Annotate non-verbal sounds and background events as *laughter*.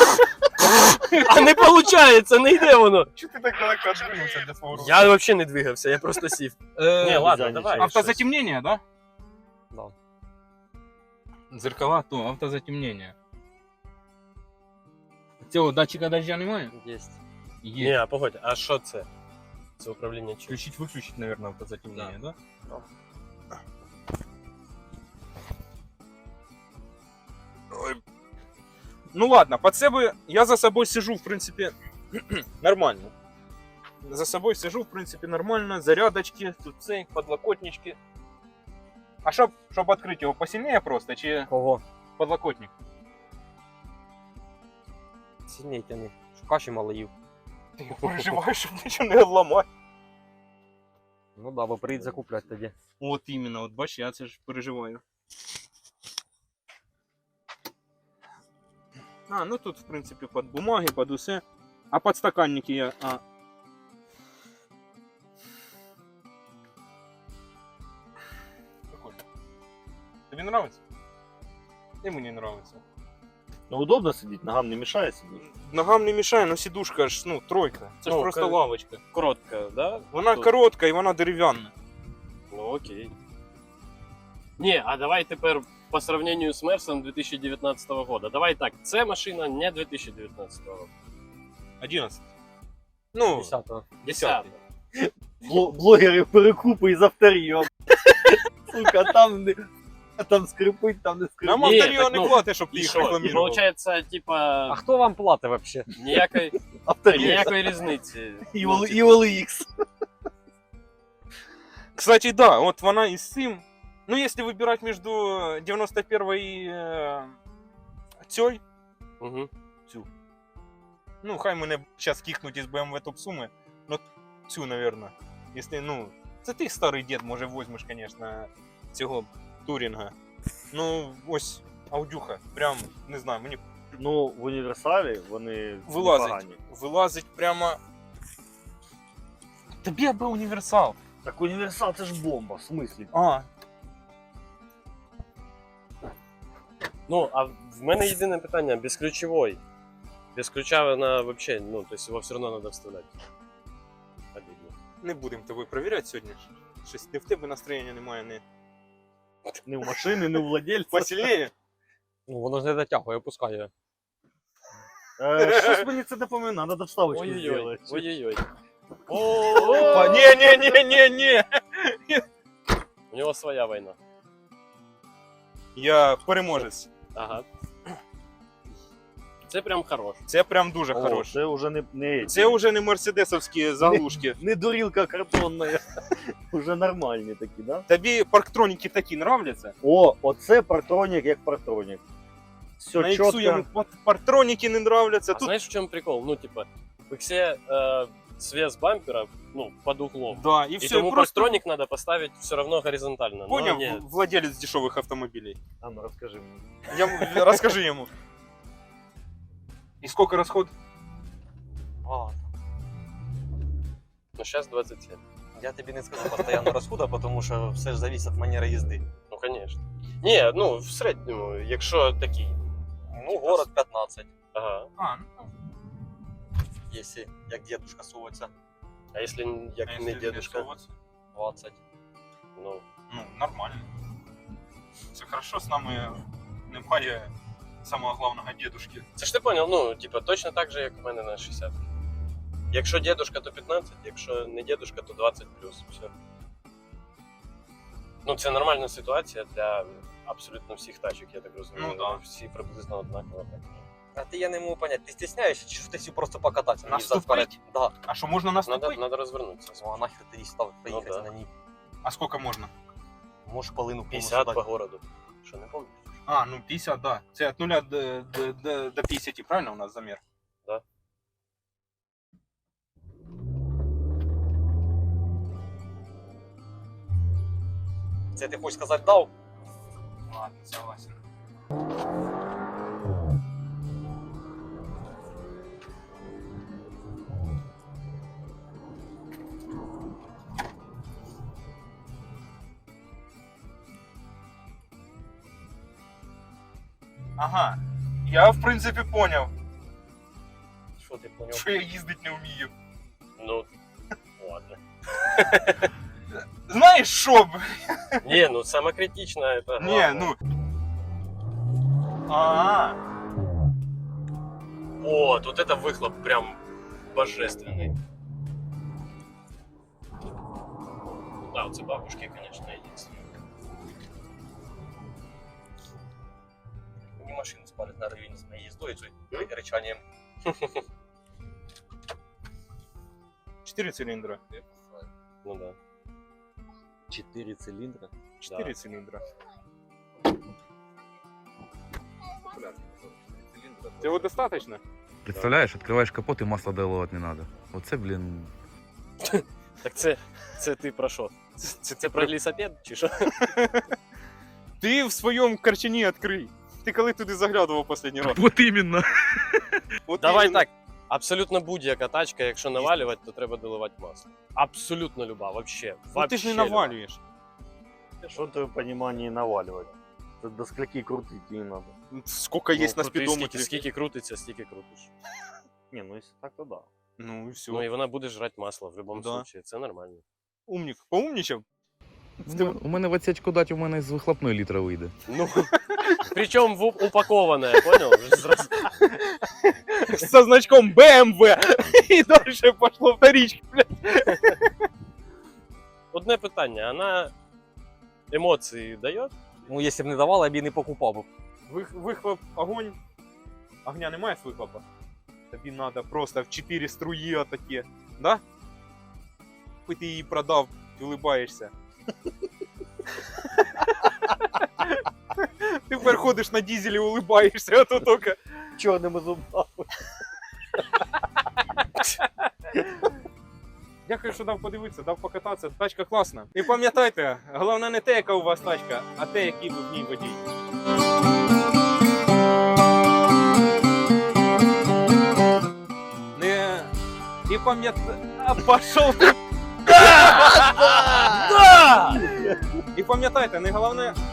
А не получается, не йде воно. Чого ти так далеко віддвинувся для свого Я вообще не двигався, я просто сів. Не, ладно, давай. Автозатемнение, да? Да. Зеркала, то автозатемнение. Цього датчика дождя немає? Есть. Є. Не, а погодь, а що це? Це управління чим? Включить, виключить, наверное, автозатемнение, да? Да. Ну ладно, под себе я за собой сижу, в принципе, *clears throat* нормально. За собой сижу, в принципе, нормально. Зарядочки, тут цей, подлокотнички. А щоб, щоб открыть його посильнее просто, чи Кого? подлокотник? Сильней тяни. Що каші мало їв. Ти переживаєш, щоб нічого не ламати. Ну да, бо прийдуть закуплять тоді. От іменно, от бач, я це ж переживаю. А, ну тут, в принципі, під бумаги, під усе. А подстаканники я. А. Прикольно. Тобі нравится? І мені нравится. Ну, удобно сидеть, ногам не мешает сидеть. Ногам не мішає, але сідушка ж, ну, тройка. Це ж Ну, просто ка- лавочка. Коротка, да? Вона Тут. коротка і вона дерев'яна. Ну окей. Ні, а давай тепер по сравнению з Мерсом 2019 года. Давай так, це машина не 2019 року. 11. Ну, 10-го. 10. Бло- блогеры перекупы из автория. *laughs* Сука, там, не- *laughs* там скрипить, там не скрипить. Нам авторіо так, не ну, платить, щоб ти І їх що? І рекламував. получається, типа, А хто вам платить вообще? ніякої, *laughs* Автория. ніякої різниці. Ну, Evil X. Кстати, да, от вона із цим. Ну, якщо вибирати між 91 і е, цією, Угу. ну, хай мене зараз кікнуть із BMW топ суми, но цю, наверное. Якщо, ну, це ти старий дід, може, возьмеш, звісно, цього турінга. Ну, ось аудюха, прям, не знаю, мені Ну, в універсалі вони вилазить. непогані. Вилазить прямо. Тобі аби універсал. Так універсал це ж бомба, в смислі. А, Ну, а в мене єдине питання, безключовий. Без ключа вона вообще, ну, то есть его все равно надо вставлять. Обидно. не будемо тебе перевіряти сьогодні. Щось не в тебе настроєння немає, не Не в машини, не у владельця. посильніше. Ну, воно ж не затягує, пускає. Е, Щось мені це напоминає, треба вставочку Ой-ой-ой, зробити. ой-ой-ой. Опа, ні, ні, ні, ні, ні. У него своя война. Я переможець. Ага. Це прям хорош. Це прям дуже хороше. Це вже не, не Це вже не мерседесовські заглушки. Не, *laughs* не дурілка картонна. *laughs* Уже нормальні такі, да? Тобі парктроніки такі нравляться? О, оце парктронік як парктронік. Все На іксу йому партроніки не нравляться. А Тут... знаєш, в чому прикол? Ну, типа, в іксе э, свес бампера ну, под углом. Да, и, и все, тому просто... парктроник надо поставить все равно горизонтально. Понял, не... владелец дешевых автомобилей. А ну расскажи мне. Я... Расскажи ему. И сколько расход? Мало. Ну, сейчас 27. Я тебе не скажу постоянно расхода, потому что все ж зависить від манери їзди. Ну, конечно. Не, ну в середньому, если такий. Ну, город 15. Ага. А, ну, Якщо як дедушка суваться, А если як а не если дедушка, рисоваться? 20. ну Ну, нормально. Все хорошо, с нами немає самого главного дедушки. це ж ти понял, ну, типа, точно так же, як у мене на 60. Якщо дедушка, то 15, якщо не дедушка, то 20 плюс. Все. Ну, це нормальна ситуація для абсолютно всіх тачок, я так розумію. Ну, да. Всі приблизно однаково. Так. А ти я не можу поняти, ти стісняєшся, чи ти сів просто покататися? Мені Наступить? взад-вперед? Да. А що можна Надо, наступити? надо розвернутися. Ну, а нахер ти їй став поїхати да. на ній? А скільки можна? Можеш полину 50 повністю по дати. городу. Що, не пам'ятаєш? А, ну 50, да. Це від 0 до, до, до, до 50, правильно у нас замір? Да. Це ти хочеш сказати дав? Ладно, согласен. Ага. Я в принципе понял. Что ты понял? Что я ездить не умею. Ну, ладно. Знаешь, что? б? Не, ну самокритично это Не, главное. ну. А, Вот, вот это выхлоп прям божественный. Да, у эти бабушки, конечно, машину спалять на районі з моєю їздою, цією речанням. *laughs* 4 циліндра. Ну да. 4 циліндри. 4 циліндра. Цього достаточно? Представляєш, відкриваєш капот і масло доливати не треба. Оце, блін. *laughs* Так це, це ти про що? Це, Це про лісопед чи що? *laughs* Ти в своєму карчані відкрий. Ти коли туди заглядував останній раз? От іменно. От Давай іменно. так. Абсолютно будь-яка тачка, якщо навалювати, то треба доливати масло. Абсолютно люба, вообще. Ну, ти ж не люба. навалюєш. Що ти в розумінні навалювати? Це до скольки крутити її треба. Скільки є Ну, на крути, спідометрі. Скільки, скільки крутиться, стільки крутиш. Ні, ну якщо так, то да. Ну і все. Ну і вона буде жрати масло в будь-якому Да. случае. Це нормально. Умник. Поумнічав? У мене- в отсечку дать, у мене з вихлопної літра вийде. Ну, *laughs* причем в упакованное, понял? Зразу- *laughs* Со значком BMW. І далі пошло вторичка. Одне питання, вона емоції дає? Ну, якщо б не давала, я б її не покупав. би. Вих, вихлоп, огонь. Огня немає з вихлопа. Тобі треба просто в 4 струї отакі. Да? Хоч ти її продав, ти улибаєшся. Ти тепер ходиш на дізелі, улибаєшся, а то тільки. Чорними зубами. Дякую, що дав подивитися, дав покататися. Тачка класна. І пам'ятайте, головне не те, яка у вас тачка, а те, який ви в ній водій. Не. І пам'ятай. А ти. *laughs* Да! І пам'ятайте, не головне.